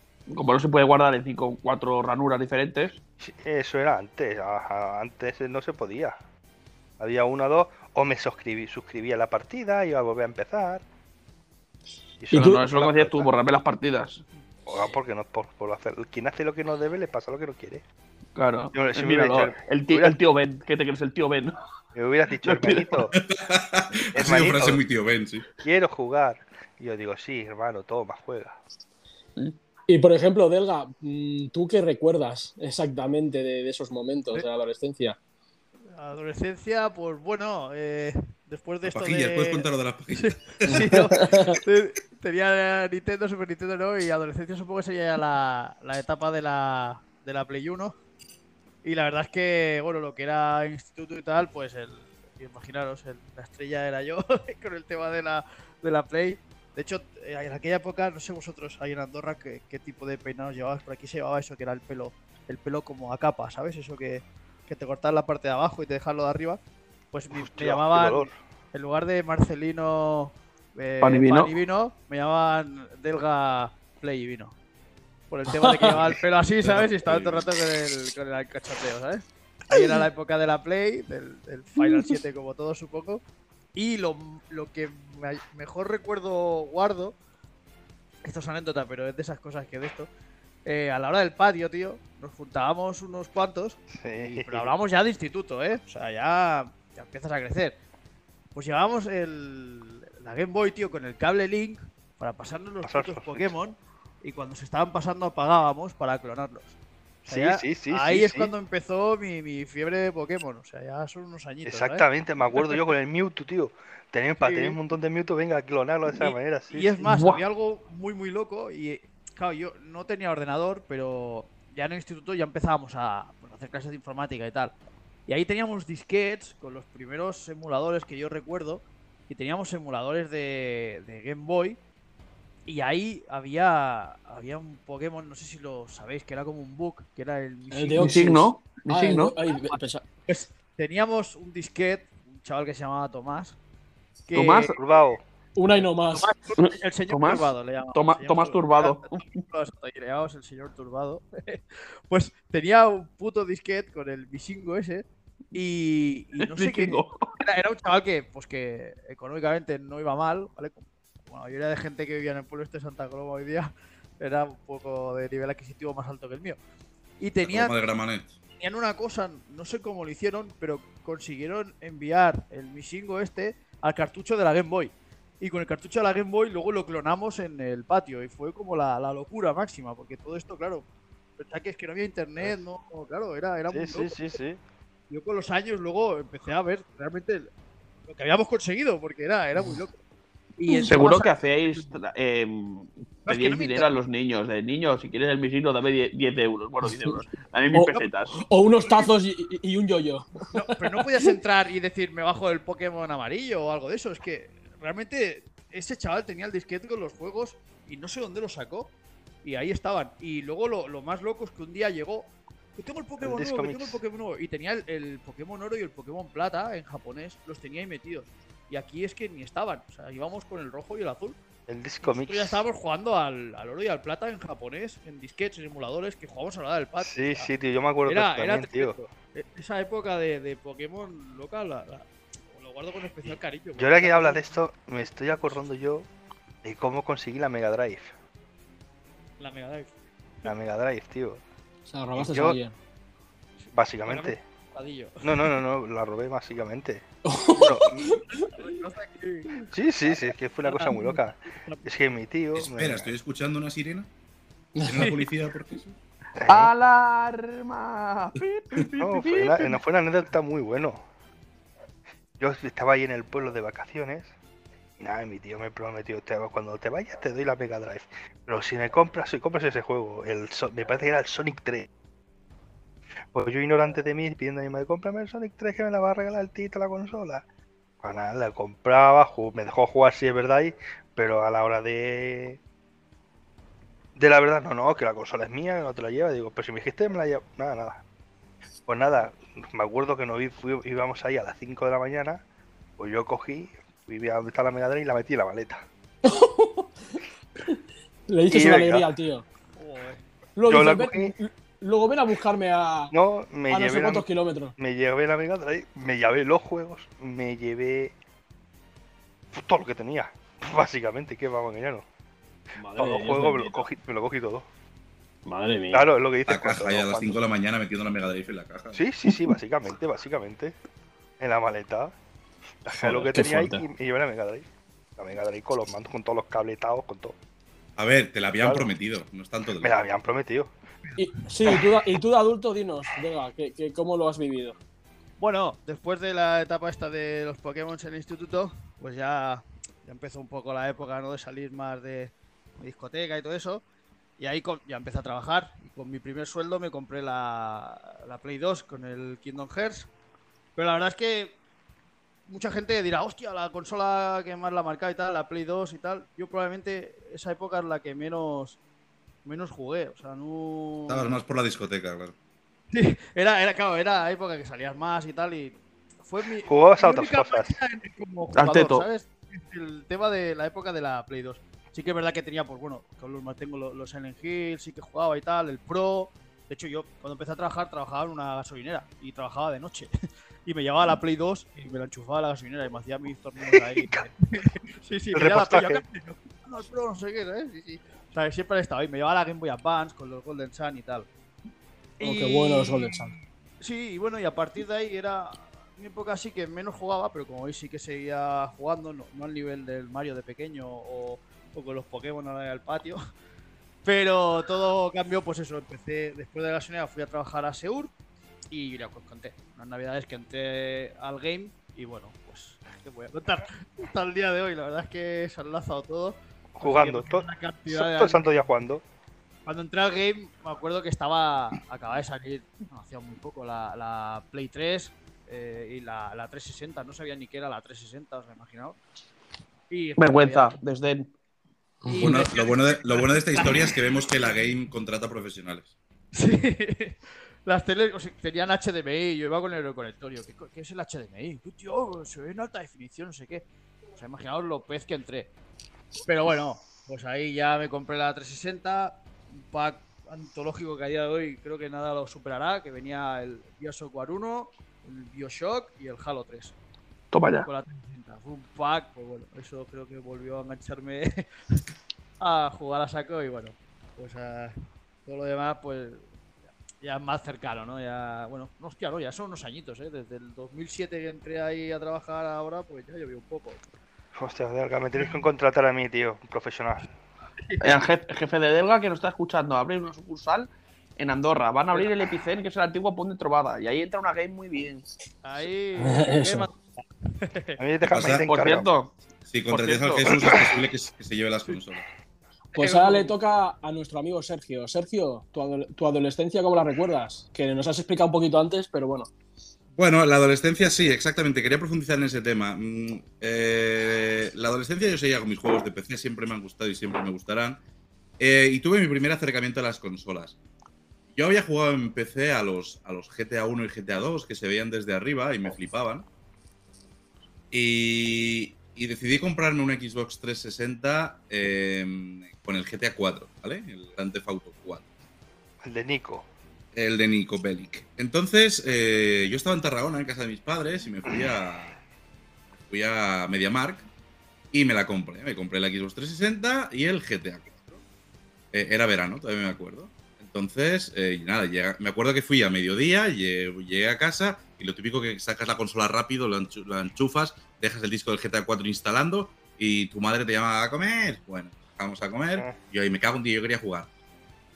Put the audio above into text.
como no se puede guardar en cinco cuatro ranuras diferentes. Eso era antes, ajá, antes no se podía. Había una o dos, o me suscribí, suscribía a la partida, iba a volver a empezar. Y eso tú, no- eso es lo que decías tú, borrarme las partidas. Ah, porque no, por, por hacer, quien hace lo que no debe le pasa lo que no quiere. Claro. Yo- si Eh, míralo, tío, el tío Ben, ¿qué te crees? El tío Ben. Me hubieras dicho, hermanito, sido hermanito, frase muy tío Ben, sí. quiero jugar. Y yo digo, sí, hermano, toma, juega. Y por ejemplo, Delga, mm, ¿tú qué recuerdas exactamente de, de esos momentos de la adolescencia? Adolescencia, pues bueno, eh, después de esto Pajillas, de... ¿puedes contar lo de las pajillas? Sí, no, te- tenía Nintendo, Super Nintendo, ¿no? Y adolescencia supongo que sería ya la, la etapa de la, de la Play 1. Y la verdad es que, bueno, lo que era instituto y tal, pues el, imaginaros, el- la estrella era yo con el tema de la, de la Play. De hecho, eh, en aquella época, no sé vosotros ahí en Andorra qué, qué tipo de peinados llevabas. Por aquí se llevaba eso, que era el pelo, el pelo como a capa, ¿sabes? Eso que, que te cortaban la parte de abajo y te dejaban lo de arriba. Pues me, Hostia, llamaban, en lugar de Marcelino eh, Pan y vino. Vino, me llamaban Delga Play y Vino. Por el tema de que llevaba el pelo así, ¿sabes? Y estaba todo el rato con el, con el cachoteo, ¿sabes? Ahí era la época de la Play, del, del Final 7 como todos supongo. Y lo, lo que me- mejor recuerdo guardo, esto es anécdota, pero es de esas cosas que de esto, eh, a la hora del patio, tío, nos juntábamos unos cuantos Sí. pero hablamos ya de instituto, ¿eh? O sea, ya, ya empiezas a crecer. Pues llevábamos el, la Game Boy, tío, con el cable Link para pasarnos los Pasar putos los- Pokémon y cuando se estaban pasando apagábamos para clonarlos. O sea, Sí, ya- sí, sí, Ahí sí, es sí. cuando empezó mi, mi fiebre de Pokémon. O sea, ya son unos añitos. Exactamente, me acuerdo yo con el Mewtwo, tío. Tenía, para tener un montón de Mewtwo, venga a clonarlo de esa Y- manera, sí. y es sí. más, Buah. había algo muy, muy loco. Y claro, yo no tenía ordenador, pero ya en el instituto ya empezábamos a pues, hacer clases de informática y tal. Y ahí teníamos disquetes con los primeros emuladores que yo recuerdo. Y teníamos emuladores de, de Game Boy. Y ahí había, había un Pokémon, no sé si lo sabéis, que era como un bug, que era el Missing. Mi Ah, Pues teníamos un disquete, un chaval que se llamaba Tomás. Que Tomás, Turbao. Una y no más. El señor Tomás, Turbado le llamamos. Toma- Tomás Tur- Turbado. Le llamamos el señor Turbado. pues tenía un puto disquete con el Visingo ese. Y, y no sé qué. Era, era un chaval que, pues que económicamente no iba mal, ¿vale? La mayoría de gente que vivía en el pueblo este de Santa Coloma hoy día era un poco de nivel adquisitivo más alto que el mío. Y tenían, tenían una cosa, no sé cómo lo hicieron, pero consiguieron enviar el Misingo este al cartucho de la Game Boy. Y con el cartucho de la Game Boy luego lo clonamos en el patio. Y fue como la, la locura máxima, porque todo esto, claro, pensaba que es que no había internet, no, no, claro, era, era muy Sí, loco. sí, sí, sí. Yo con los años luego empecé a ver realmente lo que habíamos conseguido, porque era, era muy loco. Y encima Seguro que hacéis. Eh, pedíais no dinero a los niños. De niños, si quieres el misil, dame 10 10 euros. Bueno, 10 euros. Dame mil O- pesetas. O unos tazos y, un yo-yo. No, pero no podías entrar y decir me bajo el Pokémon amarillo o algo de eso. Es que realmente ese chaval tenía el disquete con los juegos y no sé dónde lo sacó. Y ahí estaban. Y luego lo, lo más loco es que un día llegó. Que tengo el Pokémon El nuevo, que tengo el. Pokémon nuevo. Y tenía el, el Pokémon oro y el Pokémon plata en japonés. Los tenía ahí metidos. Y aquí es que ni estaban. O sea, íbamos con el rojo y el azul. El Disco Mix. ya estábamos jugando al, al oro y al plata en japonés, en disquetes, en emuladores, que jugábamos a la hora del patio. Sí, O sea, sí, tío, yo me acuerdo era, era también, tío. E- Esa época de, de Pokémon loca la, la- lo guardo con especial cariño. Yo ahora que era hablas de esto, me estoy acordando yo de cómo conseguí la Mega Drive. La Mega Drive. La Mega Drive, tío. O sea, robaste Yo-. Básicamente. No, no, no, no, la robé básicamente. Sí, sí, sí, es que fue una cosa muy loca. Es que mi tío. me- Espera, estoy escuchando una sirena. ¿Tiene la policía por eso? ¡Alarma! No, fue una, no, fue una anécdota muy bueno. Yo estaba ahí en el pueblo de vacaciones. Y nada, mi tío me prometió, "Te- cuando te vayas te doy la Mega Drive. Pero si me compras, si compras ese juego, el, me parece que era el Sonic 3. Pues yo ignorante de mí pidiendo a mi madre, cómprame el Sonic 3 que me la va a regalar el tito la consola. Pues nada, la compraba, me dejó jugar si es verdad, y- pero a la hora de... De la verdad, no, no, que la consola es mía, que no te la lleva. Digo, pero si me dijiste, me la llevo. Nada, nada. Pues nada, me acuerdo que nos íbamos ahí a las 5 de la mañana, pues yo cogí, fui a donde está la Mega Drive y la metí en la maleta. Le dices Y una alegría al tío. Luego, Yo la "Ven- cogí. Luego ven a buscarme a, No, me a no sé llevé, la, cuántos kilómetros. me llevé la Mega Drive, me llevé los juegos, me llevé todo lo que tenía. Básicamente, que vamos a engañarnos. Madre Todos los juegos me lo, cogí, me lo cogí todo. Madre mía. Claro, es lo que dices. La caja cuando- ya a las cuando- 5 de la mañana metiendo la Mega Drive en la caja. Sí, sí, sí, básicamente, básicamente. En la maleta. Lo que tenía ahí y me llevé la Mega Drive. La Mega Drive con los mandos, con todos los cabletados, con todo. A ver, te la habían Claro. prometido, no es tanto de Me la habían prometido. Sí, y tú, de adulto, dinos, que, ¿cómo lo has vivido? Bueno, después de la etapa esta de los Pokémon en el instituto, pues ya, empezó un poco la época ¿no? de salir más de, discoteca y todo eso. Y ahí ya empecé a trabajar. Con mi primer sueldo me compré la, la Play 2 con el Kingdom Hearts. Pero la verdad es que mucha gente dirá, hostia, la consola que más la marca y tal, la Play 2 y tal. Yo probablemente esa época es la que menos, menos jugué. O sea, no. Estabas más por la discoteca, claro. Sí, era, era, claro, era la época que salías más y tal, y fue mi... Jugabas a otras cosas. Como Al jugador, teto. ¿sabes? El tema de la época de la Play 2. Sí que es verdad que tenía, pues bueno, con los tengo los, Silent Hill, sí que jugaba y tal, el Pro... De hecho, yo cuando empecé a trabajar, trabajaba en una gasolinera y trabajaba de noche. Y me llevaba la Play 2 y me la enchufaba a la gasolinera y me hacía mis torneos ahí. sí, sí, El me la Play, "No, el Pro, no sé qué, ¿sabes? Sí, sí. O sea, siempre he estado ahí. Me llevaba la Game Boy Advance con los Golden Sun y tal. Oh, qué bueno los Golden Sun. Sí, y bueno, y a partir de ahí era mi época sí que menos jugaba, pero como hoy sí que seguía jugando, no, no al nivel del Mario de pequeño o, o con los Pokémon ahora al patio. Pero todo cambió, pues eso, empecé después de la gasolinera, fui a trabajar a Seur y ya os conté. Unas navidades que entré al game y bueno, pues ¿qué voy a contar? Hasta el día de hoy, la verdad es que se ha enlazado todo. Jugando, todo, todo el santo día jugando. cuando entré al game, me acuerdo que estaba. Acababa de salir, no, hacía muy poco, la, la Play 3 eh, y la, la 360. No sabía ni qué era la 360, os lo imaginaos. Y Vergüenza, desdén. Y Bueno, lo, bueno de, lo bueno de esta historia es que vemos que la game contrata profesionales. Sí. Las teles o sea, tenían HDMI, yo iba con el conectorio. ¿Qué, qué es el HDMI? Tío, se ve en alta definición, no sé qué. O sea, imaginaos lo pez que entré. Pero bueno, pues ahí ya me compré la 360, un pack antológico que a día de hoy creo que nada lo superará, que venía el Bioshock War 1, el Bioshock y el Halo 3 Toma ya. con la 360. Fue un pack, pues bueno, eso creo que volvió a engancharme a jugar a saco y bueno, pues a- todo lo demás pues ya es más cercano, ¿no? Ya, bueno, no, hostia, no, ya son unos añitos, ¿eh? Desde el 2007 que entré ahí a trabajar ahora, pues ya llovió un poco. Hostia, Delga, me tenéis que contratar a mí, tío, un profesional. El jefe, jefe de Delga que nos está escuchando abre una sucursal en Andorra. Van a abrir el Epicen, que es el antiguo Pont de Trovada. Y ahí entra una game muy bien. Ahí... A mí déjame O sea, Por cierto, Si contratas al. Jesús, es posible que, se- que se lleve las consolas. Pues ahora le toca a nuestro amigo Sergio. Sergio, tu, adole- tu adolescencia, ¿cómo la recuerdas? Que nos has explicado un poquito antes, pero bueno. Bueno, la adolescencia sí, exactamente. Quería profundizar en ese tema. Mm, eh, la adolescencia yo seguía con mis juegos de PC, siempre me han gustado y siempre me gustarán. Eh, y tuve mi primer acercamiento a las consolas. Yo había jugado en PC a los, a los GTA 1 y GTA 2 que se veían desde arriba y me flipaban. Y, decidí comprarme un Xbox 360 eh, con el GTA 4, ¿vale? El Grand Theft Auto 4. El de Nico. El de Nico Bellic. Entonces, eh, yo estaba en Tarragona, en casa de mis padres, y me fui a. Fui a MediaMark y me la compré. Me compré la Xbox 360 y el GTA 4. Eh, era verano, todavía me acuerdo. Entonces, eh, y nada, llega- me acuerdo que fui a mediodía, lle- llegué a casa Y lo típico que sacas la consola rápido, la, enchu- la enchufas, dejas el disco del GTA 4 instalando y tu madre te llama a comer. Bueno, vamos a comer. Ah. Y ahí me cago en ti, yo quería jugar.